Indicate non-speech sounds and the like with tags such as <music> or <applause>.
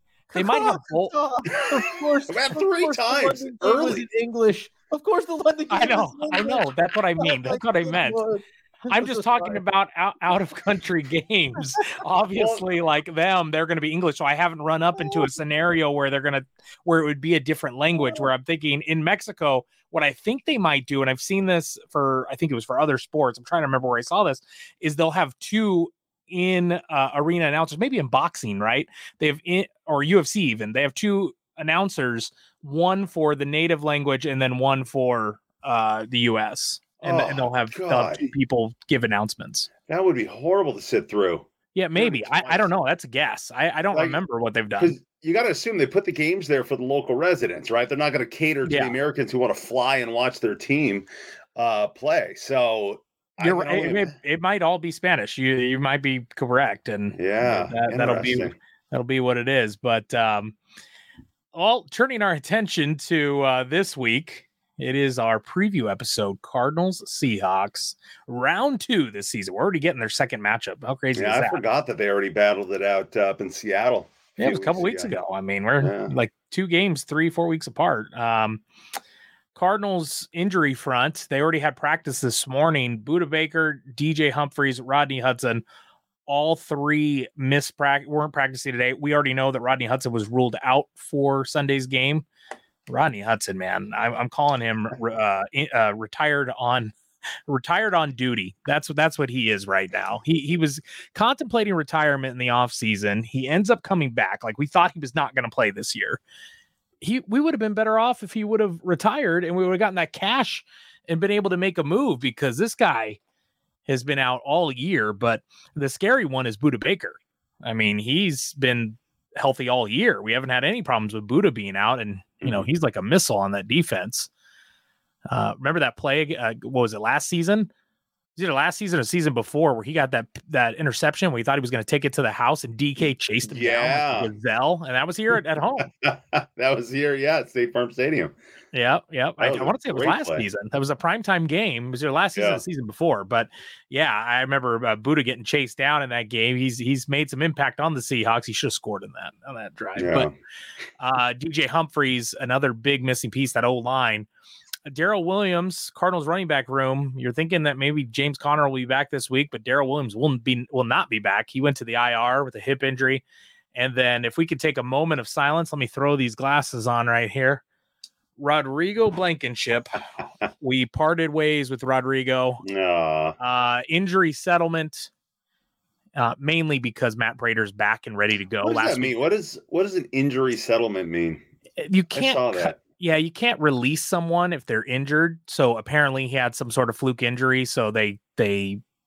They might have both. of course, <laughs> about three course times early English. Of course, the London. I know. I know. That's what I mean. <laughs> That's what I meant. I'm just talking <laughs> about out, out of country games. <laughs> Obviously, like them, they're going to be English. So I haven't run up into a scenario where they're going to, where it would be a different language. Where I'm thinking in Mexico, what I think they might do, and I've seen this for, I think it was for other sports. I'm trying to remember where I saw this, is they'll have two in uh, arena announcers, maybe in boxing, right? They have in, or UFC even. They have two announcers, one for the native language and then one for uh, the US. And, Oh, and they'll have they'll have two people give announcements. That would be horrible to sit through. Yeah, maybe. I, I don't know. That's a guess. I, I don't Like, remember what they've done. You got to assume they put the games there for the local residents, right? They're not going to cater to Yeah. the Americans who want to fly and watch their team uh, play. So, You're right. It, it, it might all be Spanish. You you might be correct, and yeah, that, that'll be that'll be what it is. But um, all turning our attention to uh, this week, it is our preview episode: Cardinals Seahawks round two this season. We're already getting their second matchup. How crazy Yeah, I that? forgot that they already battled it out uh, up in Seattle. Yeah, it was a couple weeks ago. I mean, we're Yeah. like two games, three, four weeks apart. Um, Cardinals injury front, they already had practice this morning. Budda Baker, DJ Humphries, Rodney Hudson, all three missed practice weren't practicing today. We already know that Rodney Hudson was ruled out for Sunday's game. Rodney Hudson, man, I'm, I'm calling him uh, uh, retired on <laughs> retired on duty. That's what that's what he is right now. He he was contemplating retirement in the offseason. He ends up coming back. Like we thought he was not going to play this year. He we would have been better off if he would have retired and we would have gotten that cash and been able to make a move because this guy has been out all year. But the scary one is Budda Baker. I mean, he's been healthy all year. We haven't had any problems with Budda being out, and you know he's like a missile on that defense. Uh, remember that play? Uh, what was it last season? It last season or season before where he got that that interception where he thought he was going to take it to the house and DK chased him down like a gazelle, and that was here at, at home. <laughs> that was here, yeah, at State Farm Stadium. Yep, yep. I, I want to say it was last play. season. That was a primetime game. It was your last season, or Yeah. season before. But yeah, I remember uh, Budda getting chased down in that game. He's he's made some impact on the Seahawks. He should have scored in that on that drive. Yeah. But uh, DJ Humphries, another big missing piece, that old line. Darrel Williams, Cardinals running back room. You're thinking that maybe James Conner will be back this week, but Darrel Williams will be will not be back. He went to the IR with a hip injury. And then if we could take a moment of silence, let me throw these glasses on right here. Rodrigo Blankenship. we parted ways with Rodrigo. Aw. Uh, injury settlement, uh, mainly because Matt Prater's back and ready to go. what does that mean? What does what does an injury settlement mean? you I can't saw cut- that. Yeah, you can't release someone if they're injured. So apparently he had some sort of fluke injury. So they they